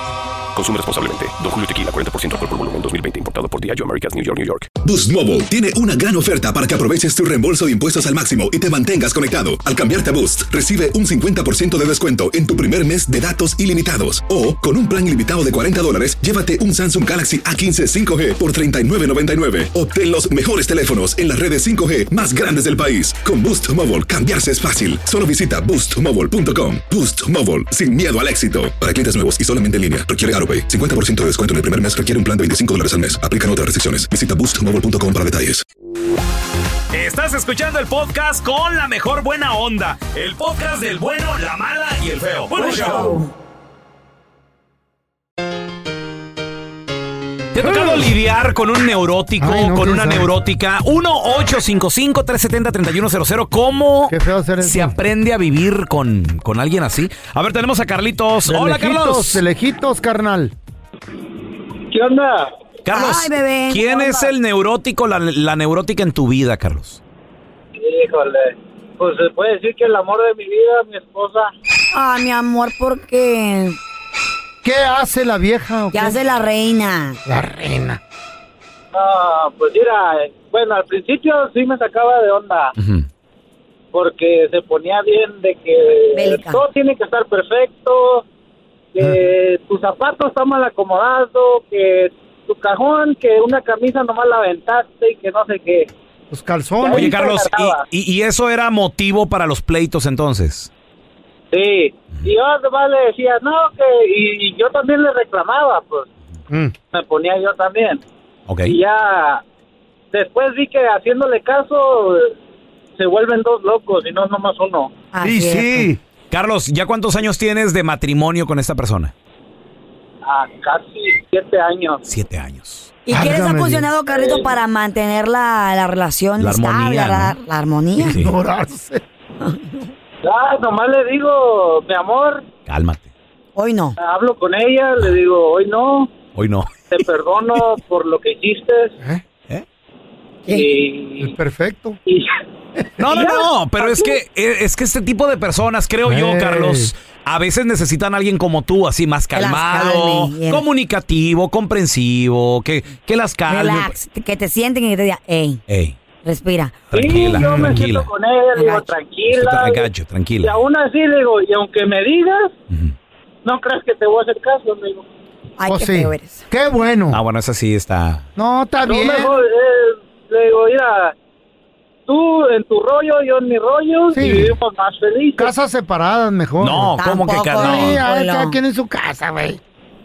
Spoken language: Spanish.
Consume responsablemente. Don Julio Tequila 40% alcohol por volumen 2020 importado por Diageo Americas New York New York. Boost Mobile tiene una gran oferta para que aproveches tu reembolso de impuestos al máximo y te mantengas conectado. Al cambiarte a Boost, recibe un 50% de descuento en tu primer mes de datos ilimitados. O, con un plan ilimitado de 40 dólares, llévate un Samsung Galaxy A15 5G por $39.99. Obtén los mejores teléfonos en las redes 5G más grandes del país. Con Boost Mobile, cambiarse es fácil. Solo visita boostmobile.com. Boost Mobile, sin miedo al éxito. Para clientes nuevos y solamente en línea, requiere AroPay. 50% de descuento en el primer mes requiere un plan de 25 dólares al mes. Aplican otras restricciones. Visita boostmobile.com para detalles. Estás escuchando el podcast con la mejor buena onda. El podcast del bueno, la mala y el feo. Bueno, ¿Te ha tocado lidiar con un neurótico, Ay, no, con quién una sabe. neurótica? 1-855-370-3100. ¿Cómo Qué feo hacer se eso. aprende a vivir con, con alguien así? A ver, tenemos a Carlitos. De Hola, lejitos, Carlos. De lejitos, carnal. ¿Qué onda? Carlos, Ay, bebé. ¿quién es el neurótico, la, la neurótica en tu vida, Carlos? Híjole, pues se puede decir que el amor de mi vida, mi esposa. Ah, mi amor, porque ¿Qué hace la vieja? o ya qué? hace la reina. La reina. Ah, pues mira, bueno, al principio sí me sacaba de onda, porque se ponía bien de que Bélica. todo tiene que estar perfecto, que tus zapatos están mal acomodados, que tu cajón, que una camisa nomás la aventaste y que no sé qué. Los calzones. Oye, Ahí Carlos, se trataba. y, y- y eso era motivo para los pleitos entonces? Sí, y yo además le decía, no, que, y, y yo también le reclamaba, pues, Mm. me ponía yo también. Ok. Y ya después vi que haciéndole caso eh, se vuelven dos locos y no nomás uno. Así Sí, es. sí. Carlos, ¿ya cuántos años tienes de matrimonio con esta persona? A casi siete años. Siete años. ¿Y qué les ha Válgame funcionado, Carlito, para mantener la, la relación La estable, armonía, la, la armonía? Sí. Ignorarse. Ah, nomás le digo, mi amor, Cálmate. Hoy no. hablo con ella, le digo, hoy no, Hoy no. te perdono por lo que hiciste ¿Eh? Es y... perfecto. y- No, no, no, pero es que es que este tipo de personas, creo yo, Ey. Carlos, a veces necesitan a alguien como tú, así más Que las calmado, calme, bien. comunicativo, comprensivo, que, que las Ah, calme. Relax, que te sienten y que te digan, hey, Ey, respira. tranquila, y yo me tranquila. siento con ella, le digo, Agacho. tranquila. Agacho, Y tranquila. aún así le digo, y aunque me digas, Ujú. no crees que te voy a hacer caso, le digo. Ay, Oh, qué sí. feo eres. Qué bueno. Ah, bueno, esa sí está. No, está No, bien. mejor, eh, le digo, mira, tú en tu rollo, yo en mi rollo, Sí. y vivimos más felices. Casas separadas mejor. No, ¿cómo que Tampoco, Carlos? Sí, a ver, Hola. cada quien en su casa, güey.